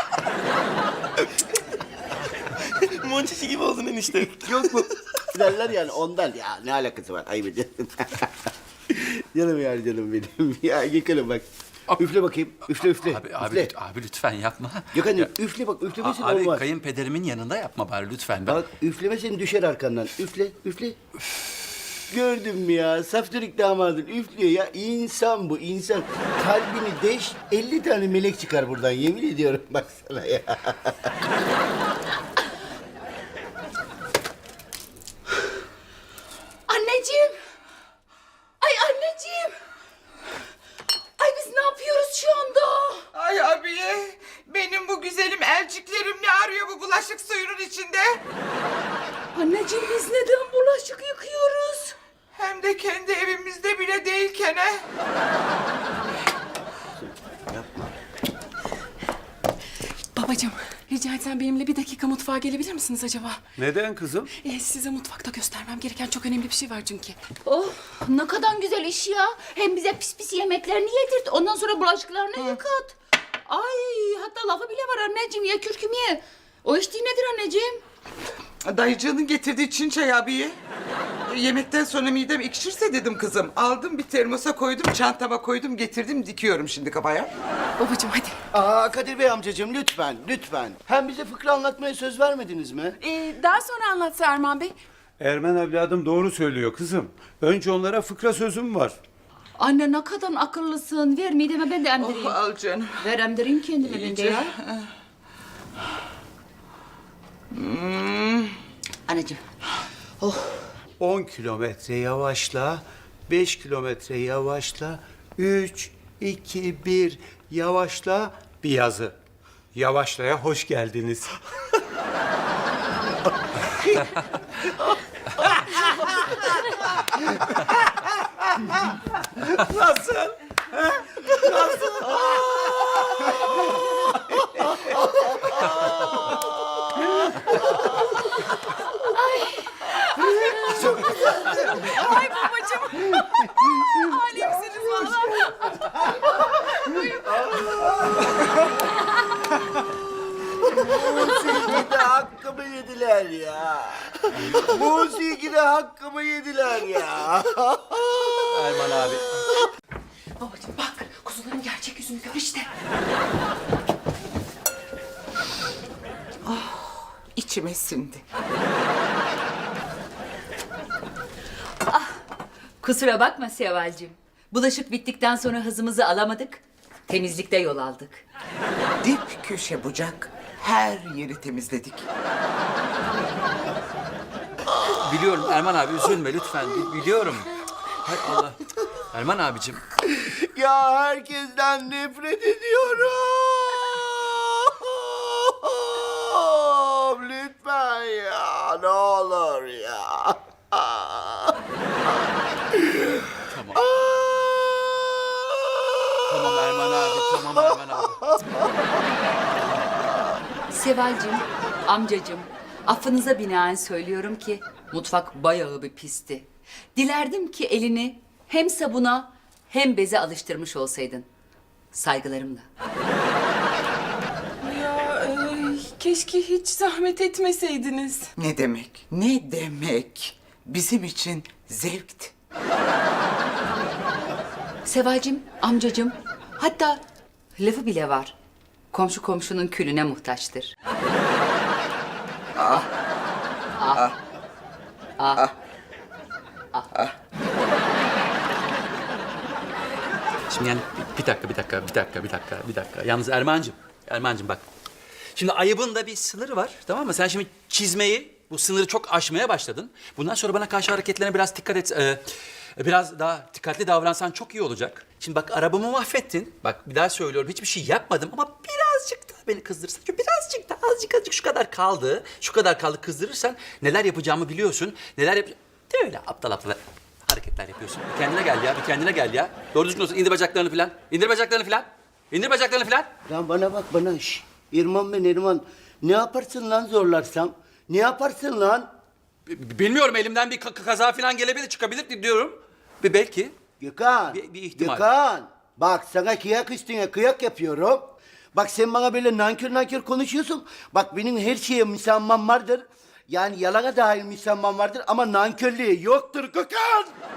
Monçişi gibi oldun enişte. yok mu? Derler yani ondan. Ya ne alakası var? Ayıp ediyorsun. canım ya canım benim. Ya Gökhan'ım bak. Üfle bakayım. Üfle üfle. Abi, abi, üfle. lüt- abi lütfen yapma. Gökhan'ım üfle bak. Üflemesin A- abi olmaz. kayınpederimin yanında yapma bari lütfen. Ben... Bak üflemesin düşer arkandan. Üfle, üfle. Gördün mü ya? Saftirik damadın üflüyor ya. İnsan bu, insan. Kalbini deş, 50 tane melek çıkar buradan. Yemin ediyorum baksana ya. Anneciğim. Ay anneciğim. Ay biz ne yapıyoruz şu anda? Ay abiye. Benim bu güzelim elciklerim ne arıyor bu bulaşık suyunun içinde? Anneciğim biz neden bulaşık yıkıyoruz? Hem de kendi evimizde bile değilken he. Babacığım rica etsem benimle bir dakika mutfağa gelebilir misiniz acaba? Neden kızım? Ee, size mutfakta göstermem gereken çok önemli bir şey var çünkü. Oh ne kadar güzel iş ya. Hem bize pis pis yemeklerini yedirt. Ondan sonra bulaşıklarını yıkat. Ay hatta lafı bile var anneciğim ye kürküm ye. O iş değil nedir anneciğim? Dayıcığının getirdiği Çin çayı abiye. Yemekten sonra midem ekşirse dedim kızım. Aldım bir termosa koydum, çantama koydum, getirdim dikiyorum şimdi kafaya. Babacığım hadi. Aa Kadir Bey amcacığım lütfen, lütfen. Hem bize fıkra anlatmaya söz vermediniz mi? Ee, daha sonra anlatsa Erman Bey. Ermen evladım doğru söylüyor kızım. Önce onlara fıkra sözüm var. Anne ne kadar akıllısın. Ver mideme ben de emdireyim. Oh, al canım. Ver emdireyim kendime ben de ya. Anneciğim. 10 kilometre yavaşla, 5 kilometre yavaşla, 3, 2, 1 yavaşla bir yazı. Yavaşlaya hoş geldiniz. Nasıl? Ay babacığım. Alemsiniz vallahi. Musikide hakkımı yediler ya. Musikide hakkımı yediler ya. Erman abi. Babacığım bak kuzuların gerçek yüzünü gör işte. İçime sindi. Kusura bakma Seval'cim. Bulaşık bittikten sonra hızımızı alamadık. Temizlikte yol aldık. Dip köşe bucak her yeri temizledik. Biliyorum Erman abi üzülme lütfen. Bi- Biliyorum. Hay Allah. Erman abicim. Ya herkesten nefret ediyorum. Lütfen ya, ne olur ya. Tamam. Tamam Erman abi. Tamam Erman abi. Seval'cim, amcacım, affınıza binaen söylüyorum ki mutfak bayağı bir pisti. Dilerdim ki elini hem sabuna hem beze alıştırmış olsaydın. Saygılarımla. Ya e, keşke hiç zahmet etmeseydiniz. Ne demek? Ne demek? Bizim için zevkti. Seval'cim, amcacım, hatta lafı bile var. Komşu komşunun külüne muhtaçtır. Şimdi yani bir, bir dakika, bir dakika, bir dakika, bir dakika, bir dakika. Yalnız Erman'cığım, Erman'cığım bak. Şimdi ayıbın da bir sınırı var, tamam mı? Sen şimdi çizmeyi, bu sınırı çok aşmaya başladın. Bundan sonra bana karşı hareketlerine biraz dikkat et. Ee, biraz daha dikkatli davransan çok iyi olacak. Şimdi bak arabamı mahvettin. Bak bir daha söylüyorum, hiçbir şey yapmadım ama birazcık da beni kızdırırsan. Şu birazcık da azıcık azıcık şu kadar kaldı. Şu kadar kaldı kızdırırsan neler yapacağımı biliyorsun. Neler yap... De öyle aptal aptal hareketler yapıyorsun. Bir kendine gel ya, bir kendine gel ya. Doğru düzgün olsun. İndir bacaklarını falan. İndir bacaklarını falan. İndir bacaklarını falan. Lan bana bak bana şş. İrman ben İrman. Ne yaparsın lan zorlarsam? Ne yaparsın lan? B- Bilmiyorum elimden bir ka- kaza falan gelebilir, çıkabilir diyorum. Bir belki. Gökhan. Bir- bir ihtimal. Gökhan. Bak sana kıyak üstüne kıyak yapıyorum. Bak sen bana böyle nankör nankör konuşuyorsun. Bak benim her şeye müsamman vardır. Yani yalana dahil müsamman vardır ama nankörlüğü yoktur Gökhan.